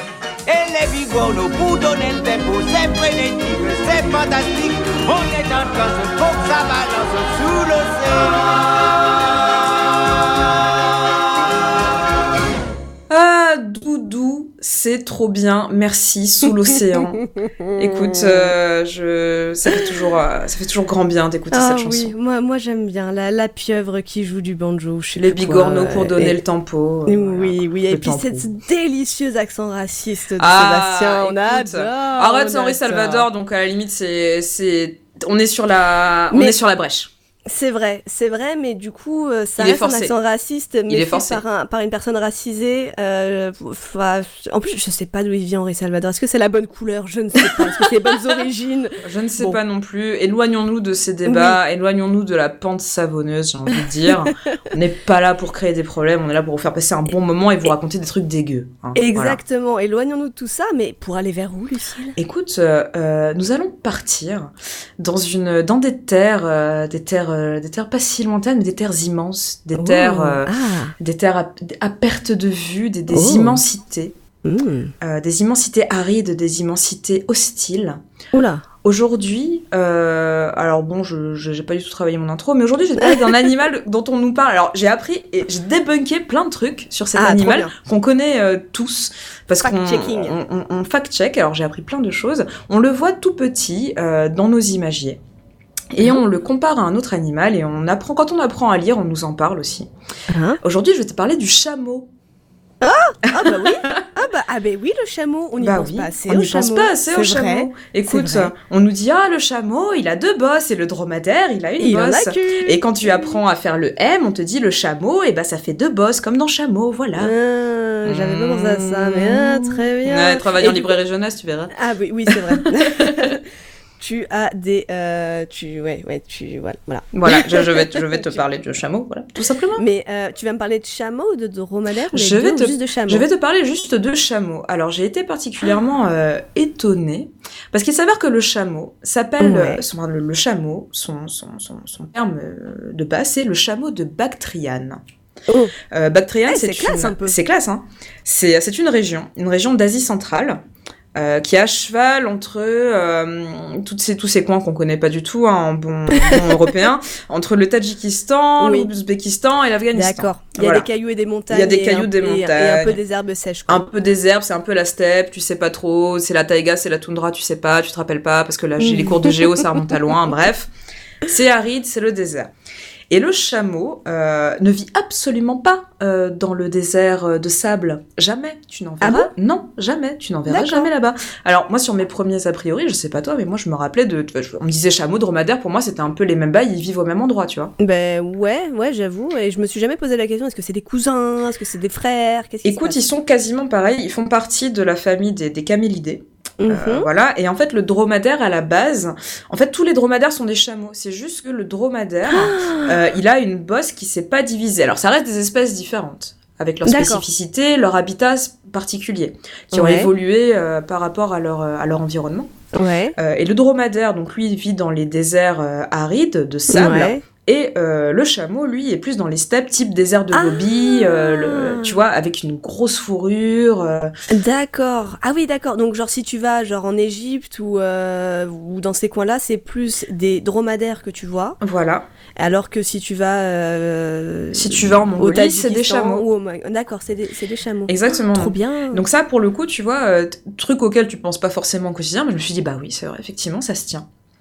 Et les bigorneaux pour donner le tempo, c'est frénétique, c'est fantastique. On est en transe pour que ça balance sous l'océan. Ah, Doudou, c'est trop bien. Merci, sous l'océan. Écoute, euh, je... ça, fait toujours, euh, ça fait toujours grand bien d'écouter Ah cette chanson. oui, moi, moi j'aime bien la, la pieuvre qui joue du banjo, je sais Les plus quoi, bigorneaux pour euh, donner et- le tempo. euh, voilà. Oui, oui, et Le puis tempo. cette délicieuse accent raciste de Ah, Sébastien, on écoute, adore. Arrête, on c'est Henri adore. Salvador, donc à la limite, c'est, c'est, on est sur la, on Mais- est sur la brèche. C'est vrai, c'est vrai, mais du coup, euh, ça Il est reste un forcé. accent raciste, mais est fait forcé. Par, un- par une personne racisée. euh, enfin, en plus, je sais pas d'où il vient, Henri Salvador. Est-ce que c'est la bonne couleur Je ne sais pas. Est-ce que c'est les bonnes origines Je ne sais Bon. pas non plus. Éloignons-nous de ces débats, éloignons-nous de la pente savonneuse, j'ai envie de dire. on n'est pas là pour créer des problèmes, on est là pour vous faire passer un bon moment et vous raconter des trucs dégueux. hein. Voilà. Exactement. Éloignons-nous de tout ça, mais pour aller vers où, Lucille Écoute, euh, euh, nous allons partir dans une dans des terres, euh, des terres, euh, des terres pas si lointaines, mais des terres immenses, des terres, Oh, euh, Ah. des terres à, à perte de vue, des, des Oh. immensités, Mmh. euh, des immensités arides, des immensités hostiles. Oula. Aujourd'hui, euh, alors bon, je je- j'ai pas du tout travaillé mon intro, mais aujourd'hui, je vais te parler d'un animal dont on nous parle. Alors, j'ai appris et j'ai débunké plein de trucs sur cet Ah, trop animal bien. qu'on connaît euh, tous parce qu'on Fact-checking. on, on- on fact-check. Alors, j'ai appris plein de choses. On le voit tout petit euh, dans nos imagiers. Et Ah. on le compare à un autre animal et on apprend quand on apprend à lire, on nous en parle aussi. Hein Aujourd'hui, je vais te parler du chameau. Ah bah oui. Ah bah ah bah oui, le chameau. On n'y Bah pense oui, pas assez. on au n'y pense chameau. pas assez au C'est vrai. chameau. Écoute, vrai. euh, on nous dit ah le chameau, il a deux bosses et le dromadaire, il a une Il en bosse. a qu'une. Et quand tu apprends à faire le M, on te dit le chameau, et bah ça fait deux bosses, comme dans chameau, voilà. Ah, J'avais pas pensé à ça, mais Hmm. ah, très bien. Et du- jeunesse, tu verras. Ah oui, oui, c'est vrai. tu as des, euh, tu, ouais, ouais, tu, voilà. voilà. Voilà, je, je vais, te- je vais te parler de chameau, voilà, tout simplement. Mais euh, tu vas me parler de chameau ou de, de dromadaire ou les Je vais deux, te- ou juste de chameau Ah. Je vais te parler juste de chameau. Alors j'ai été particulièrement euh, étonnée, parce qu'il s'avère que le chameau s'appelle, Ouais. euh, son- le, le chameau, son, son, son, son terme euh, de base, c'est le chameau de Bactriane. Oh. Euh, Bactriane, Eh, c'est c'est classe une- un peu. C'est classe, hein. C'est c'est une région, une région d'Asie centrale. euh, qui est à cheval entre euh, toutes ces, tous ces coins qu'on connaît pas du tout hein, en bon, en bon européen, entre le Tadjikistan, Oui. l'Ouzbékistan et l'Afghanistan. D'accord. Il y a Voilà. des cailloux et des montagnes. Il y a des et cailloux, un- des et- Et un montagnes. peu des herbes sèches. quoi. un peu des herbes, c'est un peu la steppe, tu sais pas trop, c'est la taïga, c'est la toundra, tu sais pas, tu te rappelles pas, parce que là, j'ai les cours de géo, ça remonte à loin, bref. C'est aride, c'est le désert. Et le chameau euh, ne vit absolument pas euh, dans le désert euh, de sable. Jamais, tu n'en Ah verras. non, jamais, tu n'en verras D'accord. jamais là-bas. Alors moi, sur mes premiers a priori, je sais pas toi, mais moi je me rappelais de, tu vois, je- on me disait chameau, dromadaire, pour moi c'était un peu les mêmes bails, ils vivent au même endroit, tu vois. Ben ouais, ouais, j'avoue. Et je me suis jamais posé la question est-ce que c'est des cousins Est-ce que c'est des frères Qu'est-ce qui se Écoute, passe ils sont quasiment pareils, ils font partie de la famille des, des camélidés. Euh, Mhm. voilà. Et en fait, le dromadaire à la base, en fait, tous les dromadaires sont des chameaux. C'est juste que le dromadaire, Ah. euh, il a une bosse qui s'est pas divisée. Alors, ça reste des espèces différentes, avec leurs D'accord. spécificités, leur habitat s- particulier, qui ont Ouais. évolué euh, par rapport à leur, euh, à leur environnement. Ouais. Euh, et le dromadaire, donc lui, il vit dans les déserts euh, arides de sable. Ouais. Et euh, le chameau, lui, est plus dans les steppes type désert de Ah. Gobi, euh, le- tu vois, avec une grosse fourrure. euh, D'accord. Ah oui, d'accord. Donc genre si tu vas genre en Égypte ou euh, ou dans ces coins-là, c'est plus des dromadaires que tu vois, voilà. alors que si tu vas euh, Si tu vas en au Mongolie, c'est des Tadjikistan chameaux. ou au Ma- D'accord, c'est des c'est des chameaux. Exactement. Trop bien. Donc ça, pour le coup, tu vois, euh, t- truc auquel tu penses pas forcément au quotidien, mais je me suis dit, bah oui, c'est vrai, effectivement, ça se tient.